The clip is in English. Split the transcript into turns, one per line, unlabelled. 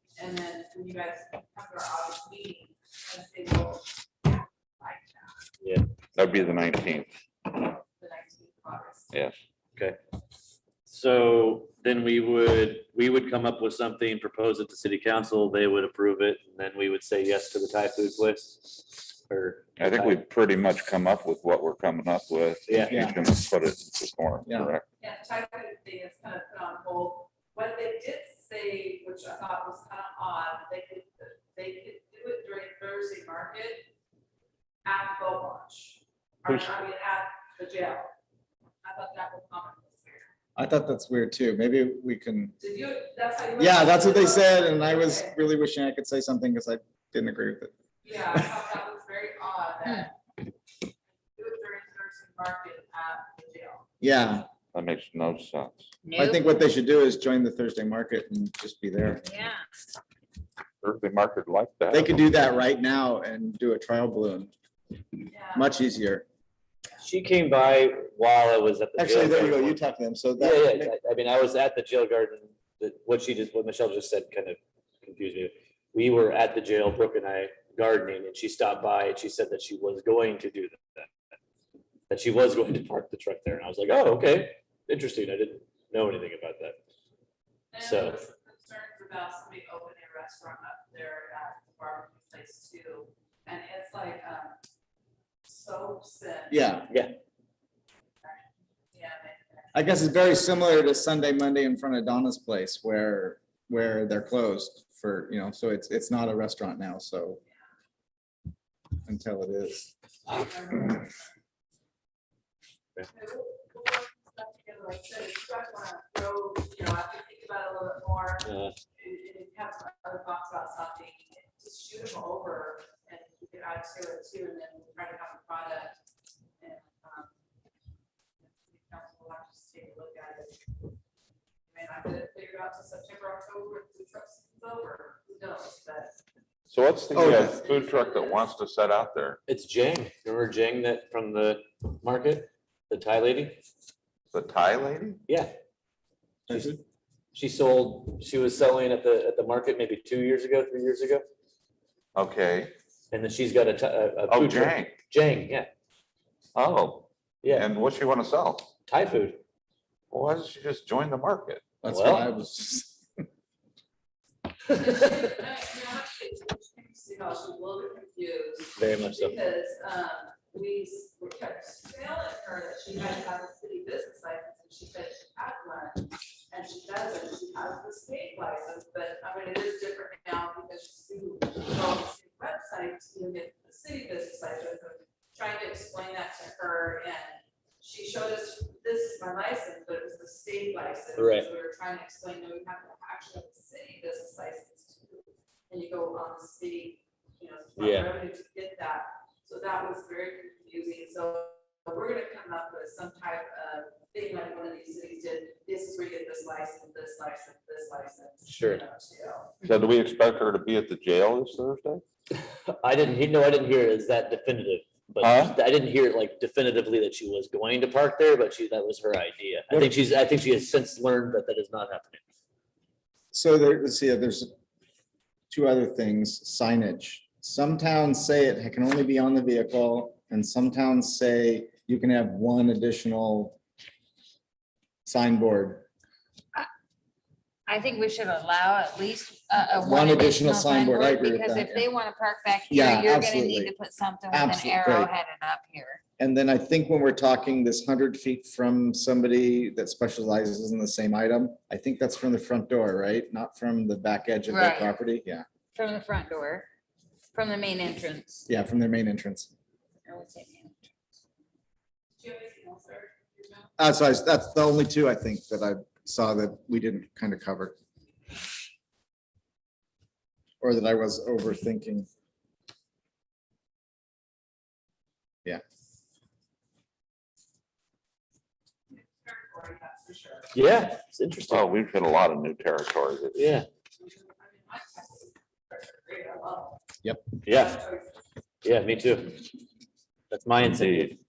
guys after our meeting and say, well, yeah, like that,
That'd be the nineteenth,
the nineteenth of August.
yes.
So then we would, we would come up with something, propose it to city council, they would approve it, and then we would say yes to the Thai food place? Or?
I think we've pretty much come up with what we're coming up with.
Yeah.
He's gonna put it into form,
Yeah.
correct?
Yeah, the type of thing is kind of put on hold. What they did say, which I thought was kind of odd, they could, they could do it during Thursday market at the boat launch. Or,
Which-
I mean, at the jail. I thought that was common this year.
I thought that's weird too. Maybe we can,
Did you, that's how you.
yeah, that's what they said. And I was
Okay.
really wishing I could say something because I didn't agree with it.
Yeah, I thought that was very odd that do it during Thursday market at the jail.
Yeah,
That makes no sense.
I think what they should do is join the Thursday market and just be there.
Yeah,
Thursday market like that.
They could do that right now and do a trial balloon.
Yeah.
Much easier.
She came by while I was at the.
Actually,
jail
there you go.
garden.
You talk to them. So
Yeah,
that,
yeah, I- I mean, I was at the jail garden, that, what she just, what Michelle just said kind of confused me. We were at the jail, Brooke and I gardening, and she stopped by and she said that she was going to do that. That she was going to park the truck there, and I was like, oh, okay, interesting, I didn't know anything about that.
And
So-
there was some concerns about somebody opening a restaurant up there at the barbecue place too. And it's like, um, soaps and.
yeah,
Yeah, and-
I guess it's very similar to Sunday, Monday in front of Donna's place where, where they're closed for, you know, so it's, it's not a restaurant now, so. Until it is.
and- We'll- we'll work stuff together, Like I said, if you guys wanna go, you know, I can think about it a little bit more.
Uh,
and- and have some other thoughts about something, just shoot them over and you can add to it too, and then we'll try to have a product. and um, the Council will have to just take a look at it. May not have to figure out to September, October, if the truck's over, who knows, but.
So what's the
Oh,
uh,
yeah.
food truck that wants to set out there?
It's Jang, remember Jang that from the market, the Thai lady?
The Thai lady?
Yeah.
Is
She- She sold, she was selling at the, at the market maybe two years ago, three years ago,
Okay.
and then she's got a, t- a- a
Oh,
food truck.
Jang.
Jang, yeah,
Oh,
yeah,
and what's she wanna sell?
Thai food.
Well, Why doesn't she just join the market?
That's what I
Well.
was.
You know, she's a little bit confused.
Very much so.
Because, um, we s- were kept telling her that she had to have a city business license, and she said she had one, and she doesn't, she has the state license, but, I mean, it is different now because you go on the city website to get the city business license, and trying to explain that to her, and she showed us, this is my license, but it was the state license.
Right.
So We were trying to explain, no, you have to actually have a city business license, too, and you go on the state, you know, front
Yeah.
revenue to get that. So that was very confusing. So we're gonna come up with some type of thing like one of these cities did. This is where you get this license, this license, this license.
Sure.
you know, too.
So do we expect her to be at the jail this Thursday?
I didn't, he- no, I didn't hear it as that definitive, but
Huh?
I didn't hear it like definitively that she was going to park there, but she, that was her idea. I think she's, I think she has since learned that that is not happening.
So there, let's see, uh, there's two other things, signage. Some towns say it can only be on the vehicle, and some towns say you can have one additional signboard.
I think we should allow at least a, a.
One additional signboard, I agree with
Because
that,
if
yeah.
they want to park back here,
Yeah,
you're gonna
absolutely.
need to put something with an
Absolute-
arrow
right.
headed up here.
And then I think when we're talking this hundred feet from somebody that specializes in the same item, I think that's from the front door, right? Not from the back edge of their
Right.
property. Yeah,
From the front door, from the main entrance.
yeah, from their main entrance.
I would say main.
Do you have anything else, sir? You know?
Uh, so I, that's the only two I think that I saw that we didn't kind of cover. Or that I was overthinking.
Territory, that's for sure.
Yeah, it's interesting.
Oh, we've hit a lot of new territory. that-
Yeah,
I mean, my- Great, I love
yeah, yeah, me too. That's my incentive.